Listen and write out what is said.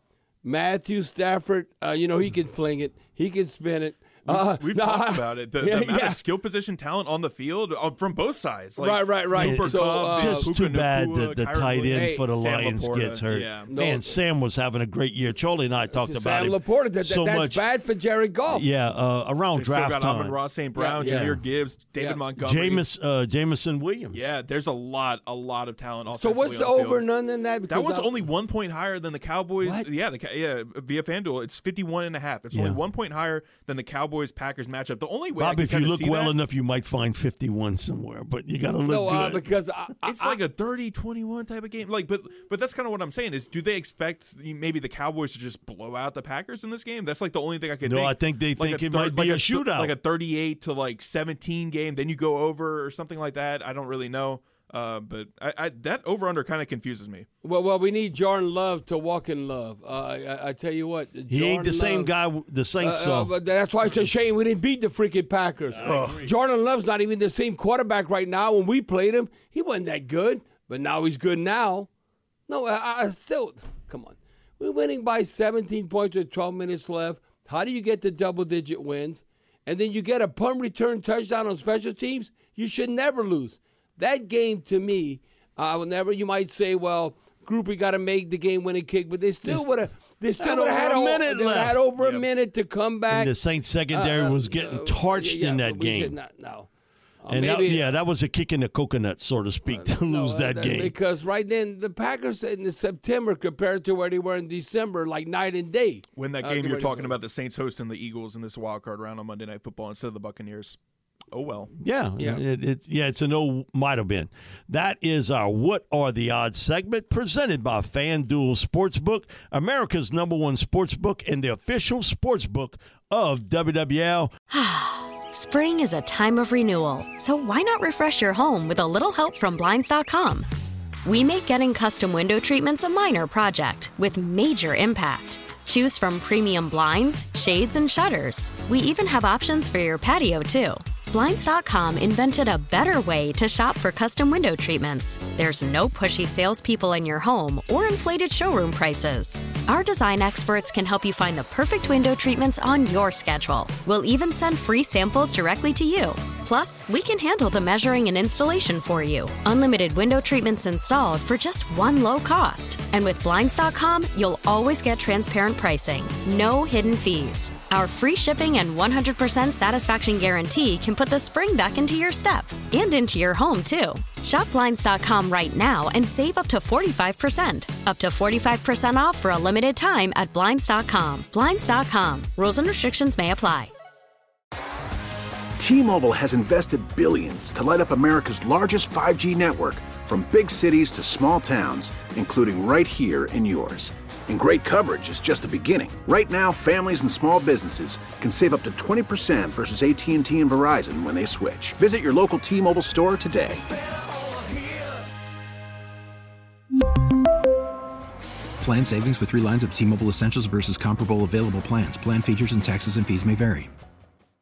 Matthew Stafford, uh, you know, he can fling it, he can spin it. Uh, We've no, talked about it. The, yeah, the amount yeah. of skill position talent on the field uh, from both sides. Like Right, right, right. Cooper So, Kupp, uh, Just Puka too bad Nacua, that the tight end Hey, for the Sam Lions Laporta, gets hurt. Yeah. Man, No. Sam was having a great year. Charlie and I talked about it. Sam him. Laporta, that, that- so that's much. bad for Jerry Goff. Yeah, uh, around They still draft got time. Amon-Ra St. Brown, Yeah, yeah. Jahmyr Gibbs, David Yeah. Montgomery. Jameis, uh, Jameson Williams. Yeah, there's a lot, a lot of talent So what's the on the over field. none in that? That Because one's I- only one point higher than the Cowboys. Yeah, the, Ca- yeah, via FanDuel, it's 51 and a half. It's only one point higher than the Cowboys Packers matchup. The only way I Bob, can if you look well that, enough, you might find 51 somewhere, but you got to look no, uh, good. because I, I, it's like a 30-21 type of game. Like, but but that's kind of what I'm saying is, do they expect maybe the Cowboys to just blow out the Packers in this game? That's like the only thing I could. No, think. I think they Like think a it thir- might be like a th- shootout. like a 38 to like 17 game. Then you go over or something like that. I don't really know. Uh, but I, I that over under kind of confuses me. well, well, we need Jordan Love to walk in love. Uh, I, I tell you what, he ain't the same guy the Uh, Saints uh, saw. but that's why it's a shame we didn't beat the freaking Packers. Jordan Love's not even the same quarterback right now. When we played him, he wasn't that good, but now he's good now. No, I, I still come on. We're winning by 17 points with 12 minutes left. How do you get to double digit wins? And then you get a punt return touchdown on special teams? You should never lose. That game to me, I will never. You might say, well, Grupe got to make the game winning kick, but they still would have. They still Had would have had over a o- minute they left. had over a minute to come back. and the Saints secondary Uh, was getting uh, torched yeah, in that but we should game. not- no. Uh, and that, yeah, that was a kick in the coconut, so to speak, to no, lose uh, that game. Because right then, the Packers in September compared to where they were in December, like night and day. When that Uh, game get you're talking about the Saints hosting the Eagles in this wild card round on Monday Night Football instead of the Buccaneers. Oh well. Yeah, Yeah. It, it, yeah, it's a no might have been. That is our What Are the Odds segment presented by FanDuel Sportsbook, America's number one sportsbook and the official sportsbook of WWL. Spring is a time of renewal, so why not refresh your home with a little help from Blinds.com? We make getting custom window treatments a minor project with major impact. Choose from premium blinds, shades, and shutters. We even have options for your patio, too. Blinds.com invented a better way to shop for custom window treatments. There's no pushy salespeople in your home or inflated showroom prices. Our design experts can help you find the perfect window treatments on your schedule. We'll even send free samples directly to you. Plus, we can handle the measuring and installation for you. Unlimited window treatments installed for just one low cost. And with Blinds.com, you'll always get transparent pricing, no hidden fees. Our free shipping and 100% satisfaction guarantee can put the spring back into your step and into your home, too. Shop Blinds.com right now and save up to 45%. Up to 45% off for a limited time at Blinds.com. Blinds.com. Rules and restrictions may apply. T-Mobile has invested billions to light up America's largest 5G network from big cities to small towns, including right here in yours. And great coverage is just the beginning. Right now, families and small businesses can save up to 20% versus AT&T and Verizon when they switch. Visit your local T-Mobile store today. Plan savings with three lines of T Mobile Essentials versus comparable available plans. Plan features and taxes and fees may vary.